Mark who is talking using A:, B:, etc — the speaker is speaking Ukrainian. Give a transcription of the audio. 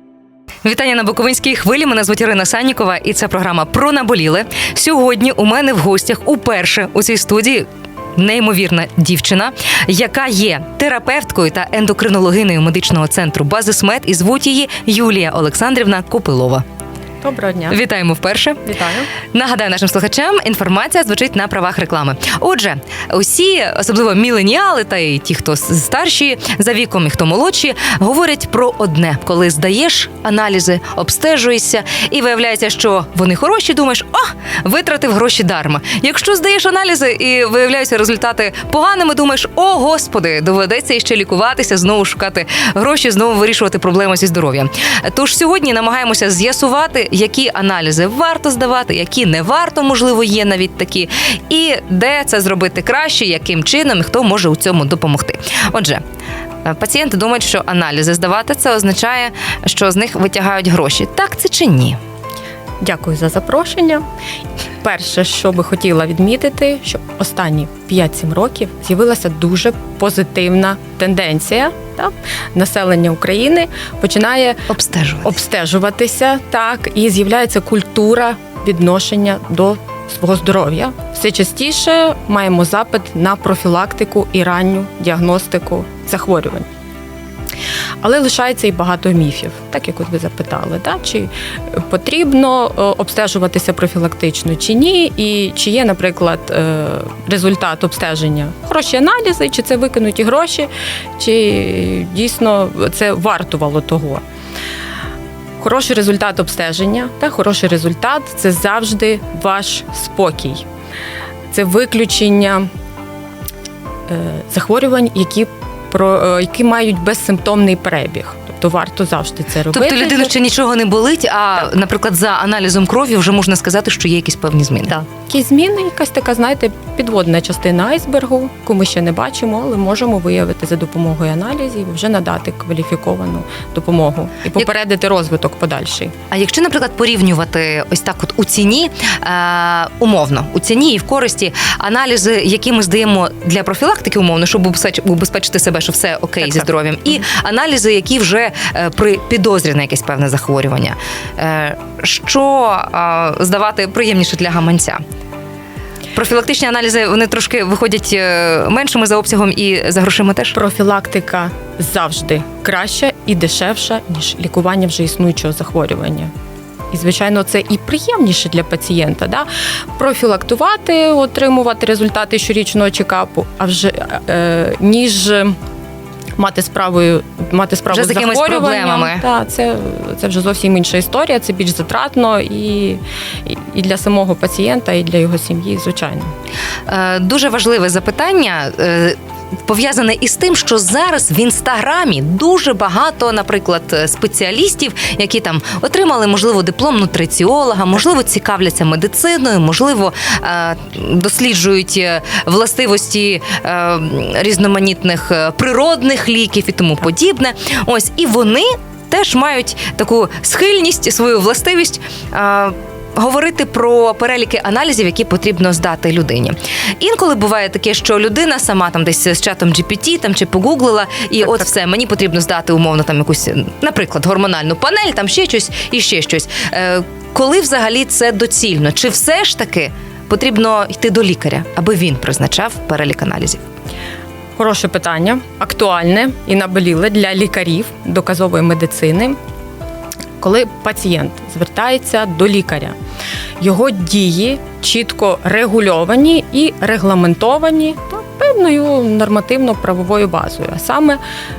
A: Вітання на Буковинській хвилі. Мене звуть Ірина Саннікова, і це програма про наболіле. Сьогодні у мене в гостях уперше у цій студії. Неймовірна дівчина, яка є терапевткою та ендокринологиною медичного центру Базисмед, і звуть її Юлія Олександрівна Копилова.
B: Доброго дня.
A: Вітаємо вперше.
B: Вітаю.
A: Нагадаю нашим слухачам, інформація звучить на правах реклами. Отже, усі, особливо міленіали та й ті, хто старші за віком і хто молодші, говорять про одне: коли здаєш аналізи, обстежуєшся, і виявляється, що вони хороші, думаєш, о, витратив гроші дарма. Якщо здаєш аналізи і виявляються результати поганими, думаєш, о господи, доведеться іще лікуватися, знову шукати гроші, знову вирішувати проблеми зі здоров'ям. Тож сьогодні намагаємося з'ясувати, які аналізи варто здавати, які не варто, можливо, є навіть такі, і де це зробити краще, яким чином хто може у цьому допомогти. Отже. е, Пацієнти думають, що аналізи здавати це означає, що з них витягають гроші. Так це чи ні?
B: Дякую за запрошення. Перше, що би хотіла відмітити, що останні 5-7 років з'явилася дуже позитивна тенденція. Так? Населення України починає
A: Обстежувати.
B: обстежуватися так, і з'являється культура відношення до свого здоров'я. Все частіше маємо запит на профілактику і ранню діагностику захворювань. Але лишається і багато міфів, так як от ви запитали, да? чи потрібно е, обстежуватися профілактично чи ні, і чи є, наприклад, е, результат обстеження хороші аналізи, чи це викинуті гроші, чи дійсно це вартувало того. Хороший результат обстеження та хороший результат це завжди ваш спокій. Це виключення е, захворювань, які, про, е, які мають безсимптомний перебіг. Тобто варто завжди це робити.
A: Тобто людину ще нічого не болить, а, наприклад, за аналізом крові вже можна сказати, що є якісь певні зміни.
B: Так. Якісь зміни, якась така, знаєте, підводна частина айсбергу, яку ми ще не бачимо, але можемо виявити за допомогою аналізів і вже надати кваліфіковану допомогу і попередити розвиток подальший.
A: А якщо, наприклад, порівнювати ось так, от у ціні е, умовно, у ціні і в користі аналізи, які ми здаємо для профілактики, умовно, щоб убезпеч- убезпечити себе, що все окей
B: Так,
A: зі
B: так.
A: здоров'ям, і аналізи, які вже при підозрі на якесь певне захворювання, е, що е, здавати приємніше для гаманця? Профілактичні аналізи вони трошки виходять е, меншими за обсягом і за грошима теж.
B: Профілактика завжди краща і дешевша, ніж лікування вже існуючого захворювання. І, звичайно, це і приємніше для пацієнта, да? профілактувати, отримувати результати щорічного чекапу, а вже е, ніж мати справою, мати справу
A: Вже з якимись проблемами.
B: Та, це, це вже зовсім інша історія, це більш затратно і, і, для самого пацієнта, і для його сім'ї, звичайно.
A: Е, Дуже важливе запитання. Пов'язане із тим, що зараз в інстаграмі дуже багато, наприклад, е, спеціалістів, які там отримали, можливо, диплом нутриціолога, можливо, цікавляться медициною, можливо, е, досліджують е, властивості різноманітних природних ліків і тому подібне. Ось і вони теж мають таку схильність, свою властивість. Говорити про переліки аналізів, які потрібно здати людині. Інколи буває таке, що людина сама там десь з чатом GPT там чи погуглила, і
B: Так,
A: от
B: так.
A: все, мені потрібно здати умовно там якусь, наприклад, гормональну панель, там ще щось і ще щось. Е, коли взагалі це доцільно? Чи все ж таки потрібно йти до лікаря, аби він призначав перелік аналізів?
B: Хороше питання, актуальне і наболіле для лікарів доказової медицини. Коли пацієнт звертається до лікаря, його дії чітко регульовані і регламентовані та певною нормативно-правовою базою, а саме